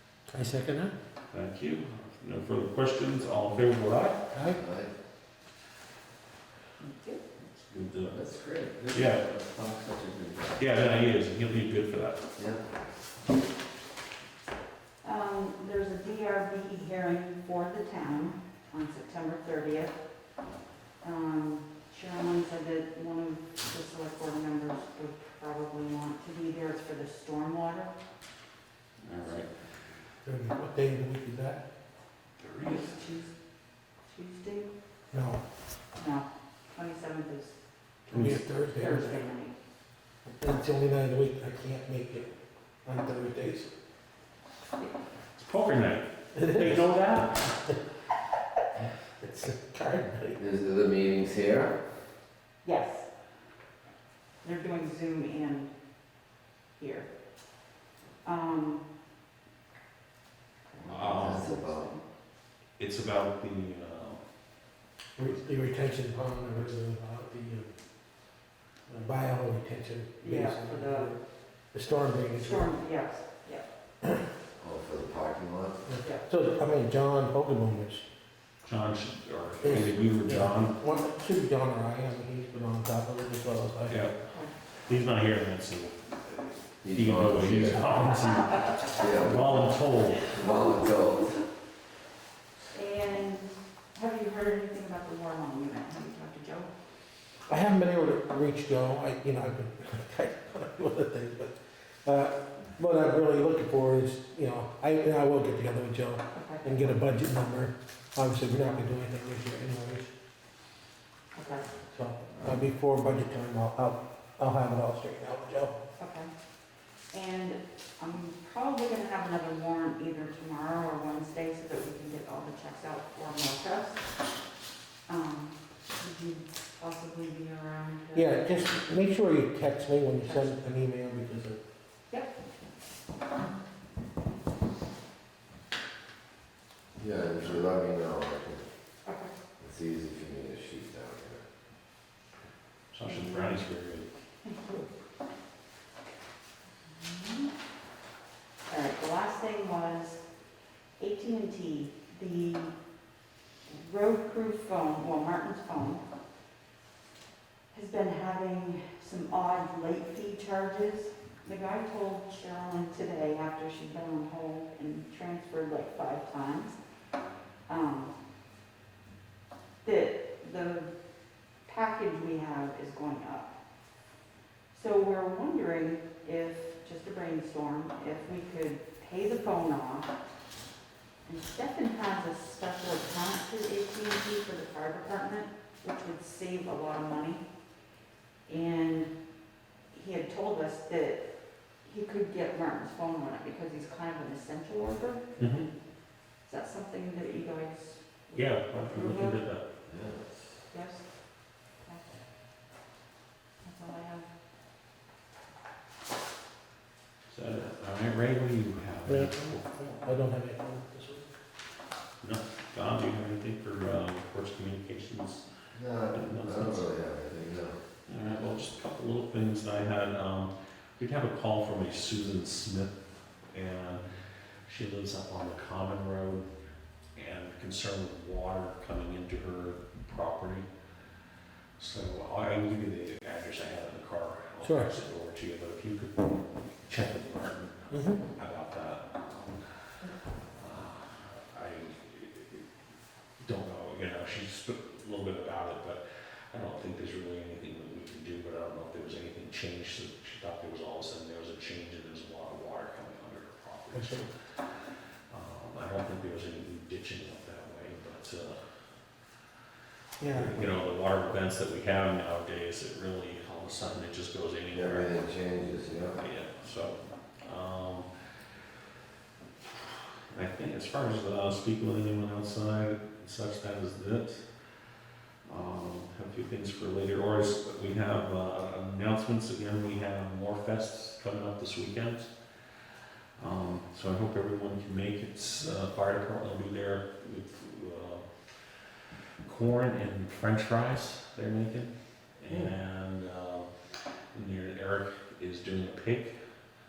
I second that. Thank you. No further questions, all in favor, vote aye. Aye. Let's give the- That's great. This is- Yeah. Oh, such a good job. Yeah, no, he is, he'll be good for that. Yeah. Um, there's a DRB hearing for the town on September thirtieth. Um, Sherilyn said that one of the select board members would probably want to be there, it's for the stormwater. All right. Thirty, what day of the week is that? There he is. It's Tues- Tuesday? No, No, twenty-seventh is we have Thursday. Thursday night. That's the only night of the week I can't make it on Thursdays. It's poker night. They It's know that? a card night. Is there the meetings here? Yes. They're doing Zoom and here. Um. Wow. That's about- It's about the, uh, Re- The retention pond, or the, uh, the, uh, the bio retention. Yeah, basin. for the- The storm drainage. Storm, yes, yeah, Oh, for the parking lot? yeah. So, I mean, John Pokemon is, John, should- or maybe we were John. one, should be John or I, I mean, he's been on top of it as well as I. Yeah. He's not here, man, so he He's can go, volunteer. he's volunteer, Yeah, voluntold. voluntold. And have you heard anything about the Warlong unit? Have you talked to Joe? I haven't been able to reach Joe, I, you know, I've been, kind of doing other things, but, uh, what I'm really looking for is, you know, I, and I will get together with Joe Okay, and get a budget number. Obviously, we're not gonna do anything this year anyways, okay, so, uh, before budget time, I'll, I'll, I'll have it all straightened out with Joe. okay. And I'm probably gonna have another warrant either tomorrow or Wednesday so that we can get all the checks out for more checks. Um, would you possibly be around? to- Yeah, just make sure you text me when you send an email because of. Yeah, and if you let me know, I can, Okay, it's easy for me to shoot down Sasha here. Brownie's very good. all right, the last thing was at and T. the road crew phone, well, Martin's phone, has been having some odd late fee charges. The guy told Sherilyn today, after she'd been on hold and transferred like five times, um, that the package we have is going up. So we're wondering if, just a brainstorm, if we could pay the phone off. And Stefan has a special account through AT&T for the fire department, which would save a lot of money. And he had told us that he could get Martin's phone on it because he's kind of an essential worker. Mhm. Is that something that you guys? would Yeah, we can do that. Yeah. Yes. Okay. That's all I have. So, all right, Ray, what do you have? I don't have anything this week. Don, do you have anything for, uh, Works Communications? No, I don't really have anything, no. All right, well, just a couple little things that I had, um, we'd have a call from a Susan Smith, and she lives up on the Common Road, and concerned with water coming into her property. So I can give you the address I have in the car. I'll Sure. text it over to you, but if you could check with Martin Mm-hmm. about that. Uh, I don't know, you know, she spoke a little bit about it, but I don't think there's really anything that we can do, but I don't know if there was anything changed, so she thought there was all of a sudden, there was a change and there was a lot of water coming under her property. So, Um, I don't think there was any ditching up that way, but, uh, Yeah, you know, the water events that we have nowadays, it really, all of a sudden, it just goes anywhere. Everything changes, yeah. Yeah, so, um, I think as far as, uh, speaking with anyone outside and such, that is it. Um, have a few things for later, or is, we have, uh, announcements again, we have more fests coming up this weekend. Um, so I hope everyone can make it, uh, fire department will be there with, uh, corn and french fries they're making. And, uh, and there Eric is doing a pig